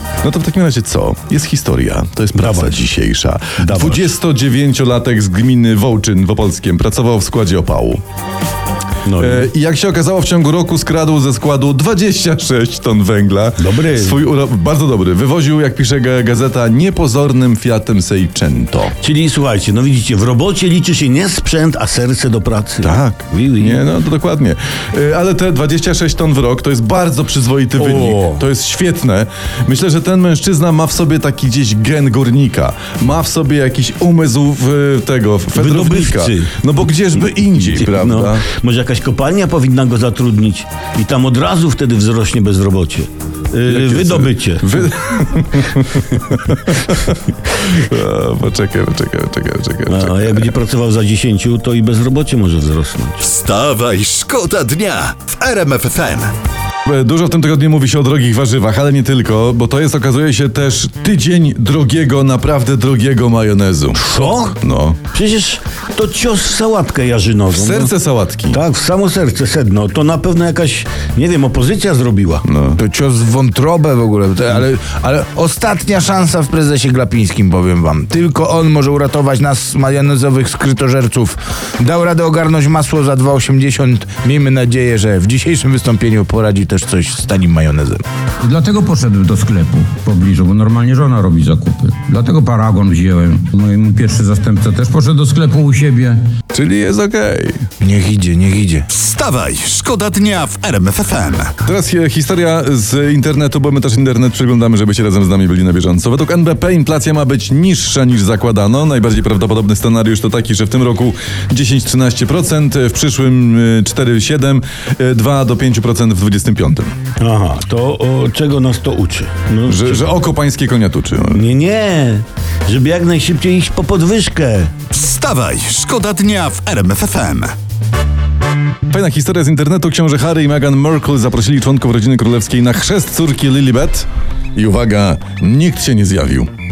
No to w takim razie co? Jest historia, to jest praca Dawaj. dzisiejsza. Dawaj. 29-latek z gminy Wołczyn w Opolskiem pracował w składzie opału. No i- E, I jak się okazało, w ciągu roku skradł ze składu 26 ton węgla. Dobry. Swój uro... Bardzo dobry. Wywoził, jak pisze ga- gazeta, niepozornym Fiatem Seicento. Czyli słuchajcie, no widzicie, w robocie liczy się nie sprzęt, a serce do pracy. Tak. Oui, oui. Nie, no to dokładnie. E, Ale te 26 ton w rok to jest bardzo przyzwoity wynik. To jest świetne. Myślę, że ten mężczyzna ma w sobie taki gdzieś gen górnika. Ma w sobie jakiś umysł w, tego, fedrownika. Wydobywcy. No bo gdzieżby indziej, prawda? No, może jakaś kopalnia powinna go zatrudnić i tam od razu wtedy wzrośnie bezrobocie. Yy, Jakie wydobycie. są- Wy... A, E, poczekaj, poczekaj, poczekaj, poczekaj. A poczekaj. jak będzie pracował za 10, to i bezrobocie może wzrosnąć. Wstawaj, szkoda dnia w RMF FM. E, Dużo w tym tygodniu mówi się o drogich warzywach, ale nie tylko, bo to jest, okazuje się, też tydzień drogiego, naprawdę drogiego majonezu. Co? No. Przecież to cios w sałatkę jarzynową. W serce sałatki. Tak, w samo serce, sedno. To na pewno jakaś, nie wiem, opozycja zrobiła. No. To cios w wątrobę w ogóle, Te- ale, ale ostatnia szansa w prezesie Glapińskim, powiem wam. Tylko on może uratować nas z majonezowych skrytożerców. Dał radę ogarnąć masło za 2,80. Miejmy nadzieję, że w dzisiejszym wystąpieniu poradzi też coś z tanim majonezem. Dlatego poszedłem do sklepu w pobliżu, bo normalnie żona robi zakupy. Dlatego paragon wziąłem. Mój, mój pierwszy zastępca też poszedł do sklepu u siebie. Czyli jest okej. Niech idzie, niech idzie. Wstawaj, szkoda dnia w RMF FM. Teraz e, historia z internetu, bo my też internet przeglądamy, żebyście razem z nami byli na bieżąco. Według NBP inflacja ma być niższa niż zakładano. Najbardziej prawdopodobny scenariusz to taki, że w tym roku 10-13%, w przyszłym e, 4-7%, e, 2 do 5% w 25. Aha, to o, czego nas to uczy? No, Że, że oko pańskie konia tuczy. Nie, nie. Żeby jak najszybciej iść po podwyżkę. Wstawaj, szkoda dnia w RMF FM. Fajna historia z internetu. Książę Harry i Meghan Merkel zaprosili członków rodziny królewskiej na chrzest córki Lilibet. I uwaga, nikt się nie zjawił.